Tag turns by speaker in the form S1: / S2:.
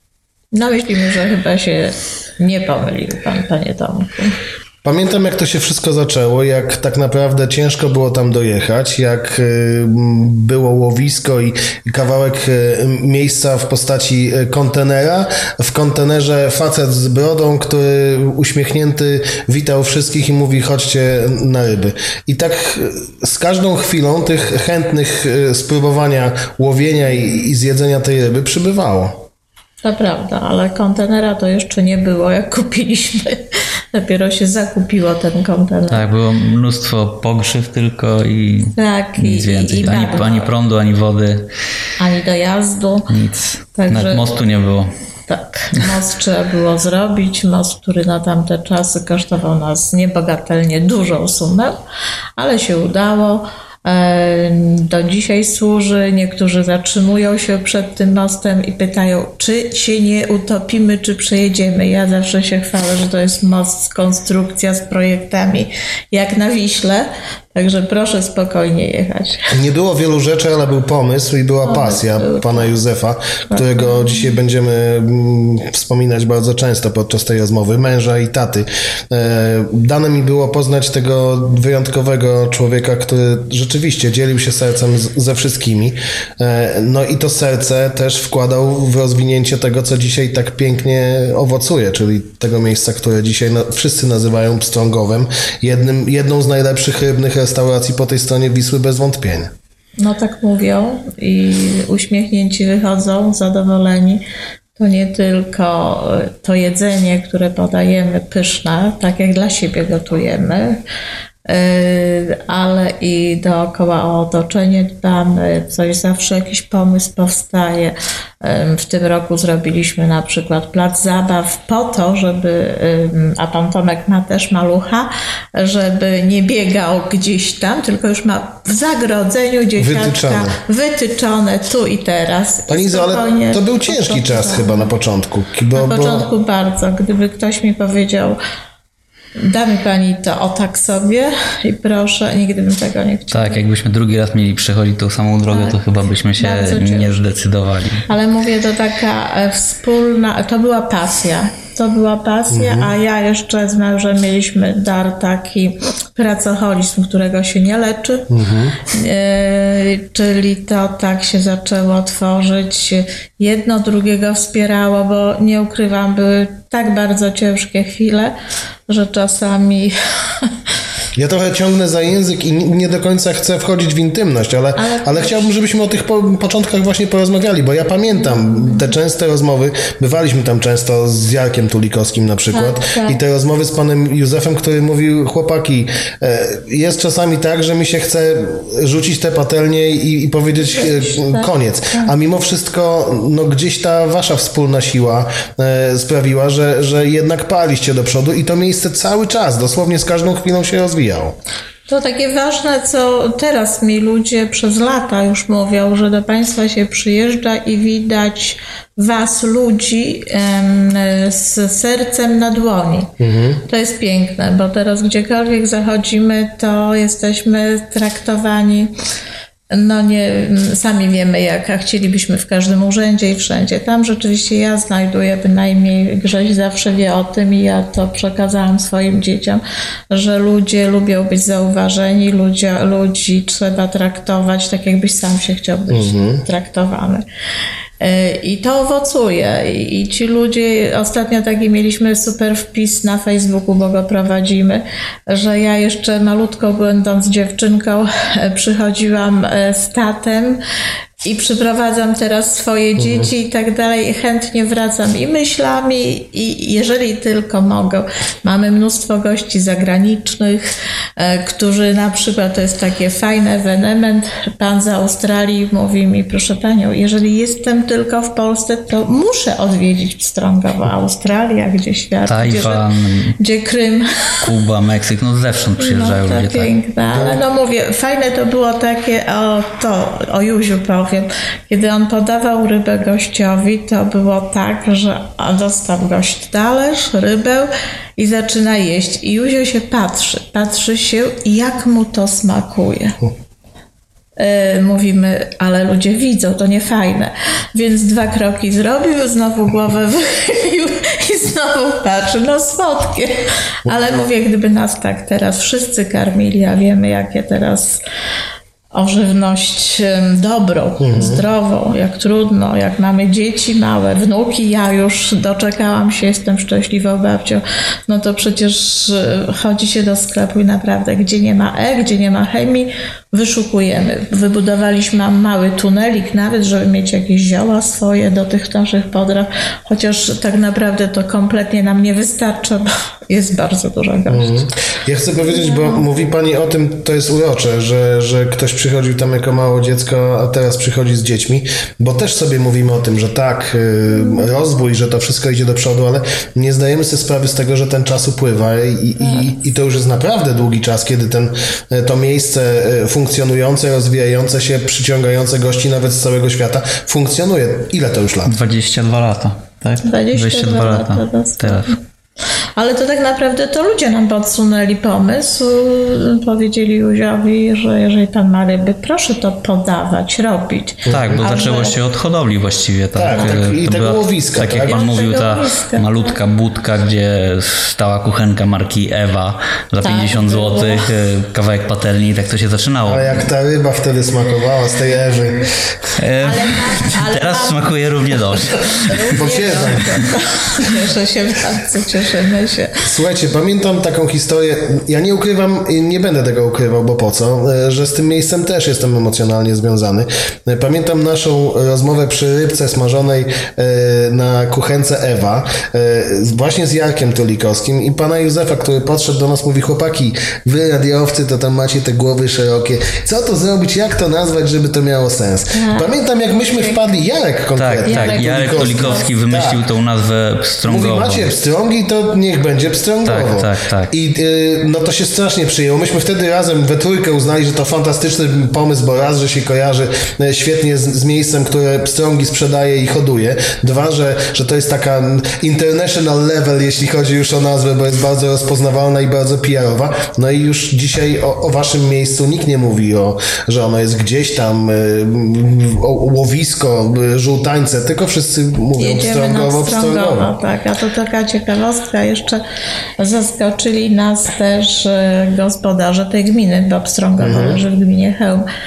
S1: No myślimy, że chyba się nie pomylił pan, panie Tomku.
S2: Pamiętam, jak to się wszystko zaczęło, jak tak naprawdę ciężko było tam dojechać, jak y, było łowisko i kawałek y, miejsca w postaci y, kontenera. W kontenerze facet z brodą, który uśmiechnięty witał wszystkich i mówi chodźcie na ryby. I tak z każdą chwilą tych chętnych spróbowania łowienia i zjedzenia tej ryby przybywało.
S1: To prawda, ale kontenera to jeszcze nie było, jak kupiliśmy. Dopiero się zakupiło ten kontener.
S3: Tak, było mnóstwo pogrzyw tylko i
S1: Tak, i,
S3: nic więcej.
S1: i, i
S3: ani, ani prądu, ani wody,
S1: ani dojazdu.
S3: nic.
S1: Także-
S3: Nawet mostu nie było.
S1: Tak, most trzeba było zrobić. Most, który na tamte czasy kosztował nas niebagatelnie dużą sumę, ale się udało. Do dzisiaj służy. Niektórzy zatrzymują się przed tym mostem i pytają, czy się nie utopimy, czy przejedziemy. Ja zawsze się chwalę, że to jest most, konstrukcja z projektami, jak na Wiśle. Także proszę spokojnie jechać.
S2: Nie było wielu rzeczy, ale był pomysł i była pasja
S1: był,
S2: pana Józefa, którego dzisiaj będziemy mm, wspominać bardzo często podczas tej rozmowy, męża i taty. E, Dane mi było poznać tego wyjątkowego człowieka, który rzeczywiście dzielił się sercem ze wszystkimi. E, No i to serce też wkładał w rozwinięcie tego, co dzisiaj tak pięknie owocuje, czyli tego miejsca, które dzisiaj wszyscy nazywają Pstrągowem, jednym, jedną z najlepszych rybnych restauracji po tej stronie Wisły bez wątpienia.
S1: No tak mówią i uśmiechnięci wychodzą, zadowoleni. To nie tylko e, to jedzenie, które podajemy, pyszne, tak jak dla siebie gotujemy, ale i dookoła o otoczenie dbamy, coś zawsze jakiś pomysł powstaje. W tym roku zrobiliśmy na przykład plac zabaw po to, żeby, a pan Tomek ma też malucha, żeby nie biegał gdzieś tam, tylko już ma w zagrodzeniu dzieciaczka
S2: Wytyczone.
S1: wytyczone tu i teraz.
S2: Pani Izo, ale to był ciężki czas chyba na początku. Bo,
S1: Na
S2: bo
S1: początku bardzo. Gdyby ktoś mi powiedział, da mi pani to o tak sobie i proszę, nigdy bym tego nie chciała.
S3: Tak, jakbyśmy drugi raz mieli przechodzić tą samą drogę, to chyba byśmy się
S1: Tak.
S3: Nie zdecydowali.
S1: Ale mówię, to taka e, wspólna, to była pasja. To była pasja,
S2: Mhm.
S1: a ja jeszcze z mężem mieliśmy dar taki pracoholizm, którego się nie leczy.
S2: Mhm.
S1: E, czyli to tak się zaczęło tworzyć. Jedno drugiego wspierało, bo nie ukrywam, były tak bardzo ciężkie chwile, że czasami
S2: ja trochę ciągnę za język i nie- do końca chcę wchodzić w intymność, ale, ale,
S1: Ale-
S2: chciałbym, żebyśmy o tych po, początkach właśnie porozmawiali, bo ja pamiętam te częste rozmowy, bywaliśmy tam często z Jarkiem Tulikowskim na przykład.
S1: Tak, tak.
S2: i te rozmowy z panem Józefem, który mówił, chłopaki, e, jest czasami tak, że mi się chce rzucić te patelnie i, i powiedzieć e,
S1: tak,
S2: koniec, a mimo wszystko no, gdzieś ta wasza wspólna siła e, sprawiła, że, że jednak paliście do przodu i to miejsce cały czas, dosłownie z każdą chwilą się
S1: To takie ważne, co teraz mi ludzie przez lata już mówią, że do Państwa się przyjeżdża i widać Was, ludzi, z sercem na dłoni. To jest piękne, bo teraz gdziekolwiek zachodzimy, to jesteśmy traktowani. No nie, sami wiemy jak, a chcielibyśmy w każdym urzędzie i wszędzie. Tam rzeczywiście ja znajduję bynajmniej, Grześ zawsze wie o tym i ja to przekazałam swoim dzieciom, że ludzie lubią być zauważeni, ludzie, ludzi trzeba traktować tak jakbyś sam się chciał być traktowany. E, I to owocuje. I ci ludzie, ostatnio taki mieliśmy super wpis na Facebooku, bo go prowadzimy, że ja jeszcze malutką będąc dziewczynką przychodziłam e, z i przyprowadzam teraz swoje
S2: Mhm.
S1: dzieci i tak dalej i chętnie wracam i myślami i jeżeli tylko mogę. Mamy mnóstwo gości zagranicznych, e, którzy na przykład, to jest takie fajne ewenement, pan z Australii mówi mi, proszę panią, jeżeli jestem tylko w Polsce, to muszę odwiedzić Pstrągowo, Australia, gdzie świat, gdzie,
S3: Tajwan.
S1: gdzie Krym.
S3: Kuba, Meksyk, no zewsząd przyjeżdżają
S1: No,
S3: ludzie, tak.
S1: piękne, ale no mówię, fajne to było takie, o to, o Józiu powiem, kiedy on podawał rybę gościowi, to było tak, że dostał gość talerz, rybę i zaczyna jeść i Józio się patrzy, patrzy się jak mu to smakuje. E, Mówimy, ale ludzie widzą, to nie fajne. Więc dwa kroki zrobił, znowu głowę wychylił i znowu patrzy, no słodkie. Ale mówię, gdyby nas tak teraz wszyscy karmili, a wiemy jakie teraz o żywność dobrą, zdrową, jak trudno, jak mamy dzieci małe, wnuki, ja już doczekałam się, jestem szczęśliwą babcią, no to przecież e, chodzi się do sklepu i naprawdę, gdzie nie ma E, gdzie nie ma chemii, wyszukujemy. Wybudowaliśmy mały tunelik nawet, żeby mieć jakieś zioła swoje do tych naszych podraw, chociaż tak naprawdę to kompletnie nam nie wystarcza, bo jest bardzo dużo gości.
S2: Ja chcę powiedzieć, bo mówi Pani o tym, to jest urocze, że, że ktoś przychodził tam jako mało dziecko, a teraz przychodzi z dziećmi, bo też sobie mówimy o tym, że tak, y, rozwój, że to wszystko idzie do przodu, ale nie zdajemy sobie sprawy z tego, że ten czas upływa i, i, i to już jest naprawdę długi czas, kiedy ten, to miejsce y, funkcjonujące, rozwijające się, przyciągające gości nawet z całego świata funkcjonuje. Ile to już lat?
S3: 22 lata, tak?
S1: 22 lata, dosłownie.
S3: teraz.
S1: Ale to tak naprawdę to ludzie nam podsunęli pomysł, powiedzieli Józiowi, że jeżeli pan ma ryby, proszę to podawać, robić.
S3: Tak, bo
S1: A
S3: zaczęło
S1: że-
S3: się od hodowli właściwie. Tak,
S2: Tak, tak, i
S3: To
S2: tego
S3: była,
S2: łowiska,
S3: Tak
S2: tak?
S3: jak pan mówił, ta
S1: łowiska,
S3: malutka budka, gdzie stała kuchenka marki Ewa za
S1: Tak,
S3: 50
S1: było.
S3: zł, kawałek patelni i tak to się zaczynało.
S2: A jak ta ryba wtedy smakowała z tej Ewy,
S3: E,
S1: ale
S3: Teraz
S1: mam-
S3: smakuje równie dobrze.
S2: posiedzą.
S1: Cieszę się bardzo, cieszymy się.
S2: Słuchajcie, pamiętam taką historię, ja nie ukrywam, i nie będę tego ukrywał, bo po co, e, że z tym miejscem też jestem emocjonalnie związany. E, Pamiętam naszą rozmowę przy rybce smażonej e, na kuchence Ewa, właśnie z Jarkiem Tulikowskim i pana Józefa, który podszedł do nas, mówi, chłopaki, wy radiowcy to tam macie te głowy szerokie, co to zrobić, jak to nazwać, żeby to miało sens. Pamiętam, jak myśmy wpadli, Jarek
S3: Tak,
S2: konkretnie.
S3: tak. Jarek Tulikowski wymyślił
S2: Tak.
S3: tą nazwę
S2: Mówi,
S3: pstrągową.
S2: macie pstrągi, to niech będzie pstrągowo.
S3: Tak, tak, tak.
S2: I y, no to się strasznie przyjęło. Myśmy wtedy razem we trójkę uznali, że to fantastyczny pomysł, bo raz, że się kojarzy y, świetnie z, z miejscem, które pstrągi sprzedaje i hoduje. Dwa, że, że to jest taka international level, jeśli chodzi już o nazwę, bo jest bardzo rozpoznawalna i bardzo PR-owa. No i już dzisiaj o, o waszym miejscu nikt nie mówi, o, że ono jest gdzieś tam, y, o, łowisko, y, żółtańce, tylko wszyscy mówią
S1: Jedziemy
S2: pstrągowo,
S1: na Strągowo,
S2: pstrągowo.
S1: tak. A to taka ciekawostka, jeszcze zaskoczyli nas też e, gospodarze tej gminy, bo Pstrągowo
S2: Mhm.
S1: leży w gminie Chełm,